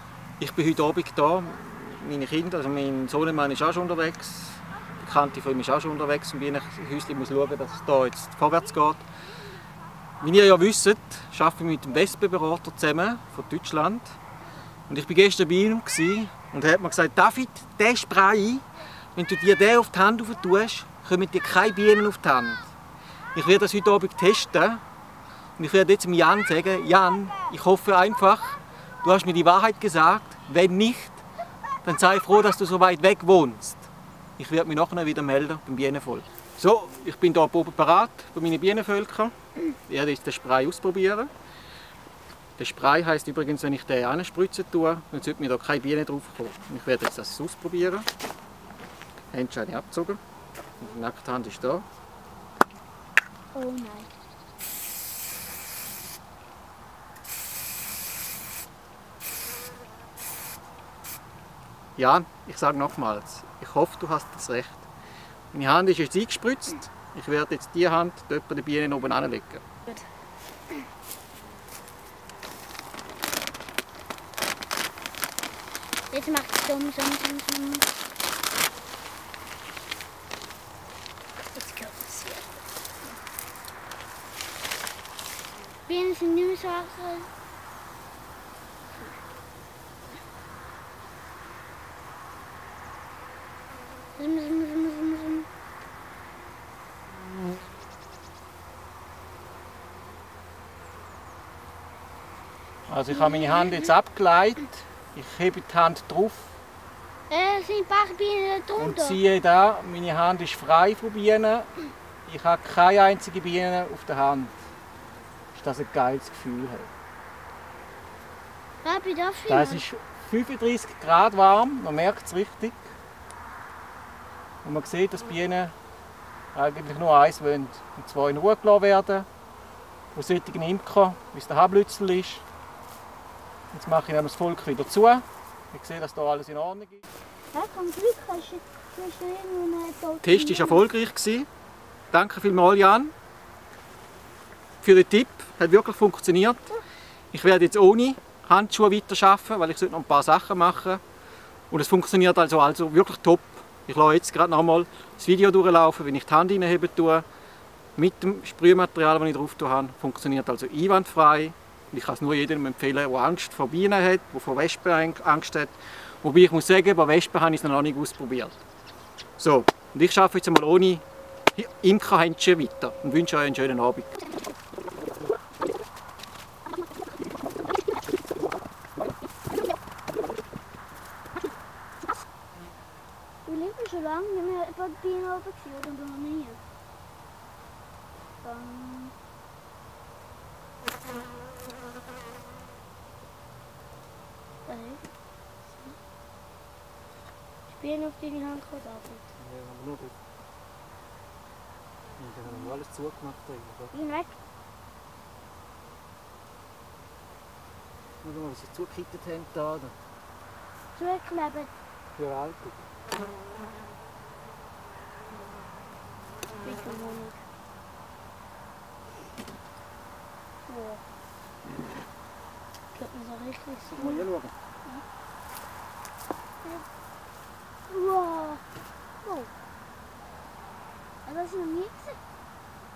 Ich bin heute Abend hier. Meine Kinder, also mein Sohnemann ist auch schon unterwegs. Die Bekannte von ihm ist auch schon unterwegs und ich Häuschen muss schauen, dass es hier jetzt vorwärts geht. Wie ihr ja wisst, arbeite ich mit dem Wespenberater zusammen von Deutschland. Und ich war gestern bei ihm und er hat mir gesagt, David, der Spray, wenn du dir den auf die Hand tust, kommen dir keine Bienen auf die Hand. Ich werde das heute Abend testen und ich werde jetzt dem Jan sagen, Jan, ich hoffe einfach, du hast mir die Wahrheit gesagt. Wenn nicht, dann sei froh, dass du so weit weg wohnst. Ich werde mich nachher wieder melden beim Bienenvolk. So, ich bin hier oben parat bei meinen Bienenvölkern. Ich werde jetzt den Spray ausprobieren. Der Spray heisst übrigens, wenn ich den anspritzen tue, dann sollte mir da keine Bienen drauf kommen. Ich werde jetzt das ausprobieren. Handscheine abgezogen. Die nackte Hand ist da. Oh nein. Jan, ich sage nochmals, ich hoffe, du hast das Recht. Meine Hand ist jetzt eingespritzt. Ich werde jetzt die Hand dort bei den Bienen oben anlegen. Jetzt macht es dumm, dumm, dumm, dumm. Jetzt geht es hier. Bienen sind nicht Also ich habe meine Hand jetzt abgeleitet. Ich hebe die Hand drauf Äh, sind Bienen und drunter. ziehe da. Meine Hand ist frei von Bienen. Ich habe keine einzige Biene auf der Hand. Ist das ein geiles Gefühl? hey? Das ist 35 Grad warm, man merkt es richtig. Und man sieht, dass Bienen eigentlich nur eins wollen, und zwar in Ruhe gelassen werden. Von solchen Imker, wie es der Hablützel ist. Jetzt mache ich dann das Volk wieder zu. Ich sehe, dass da alles in Ordnung ist. Ja, komm, Glück, hast du Der Test war erfolgreich. gewesen. Danke vielmals, Jan, für den Tipp. Hat wirklich funktioniert. Ich werde jetzt ohne Handschuhe weiterarbeiten, weil ich sollte noch ein paar Sachen machen Und es funktioniert also, also wirklich top. Ich lasse jetzt gerade nochmal das Video durchlaufen, wenn ich die Hand reinheben tue. Mit dem Sprühmaterial, das ich drauf tue, habe, funktioniert also einwandfrei. Ich kann es nur jedem empfehlen, der Angst vor Bienen hat, der vor Wespen Angst hat. Wobei ich muss sagen, bei Wespen habe ich es noch nicht ausprobiert. So, und ich arbeite jetzt mal ohne Imkerhändchen weiter und wünsche euch einen schönen Abend. Wir leben schon lange nicht mehr bei Bienen oben gewesen, oder noch nie? Dann... Ich bin auf deine Hand gekommen, David. Ja, nur das. Und dann haben wir alles zugemacht. Ich bin weg. Schau mal, was sie zugekittet haben da. Zugeklebt. Für Alte. Bitte Honig. Wow. Geht mir so richtig Mal so. hier schauen. Wow. Wow. Aber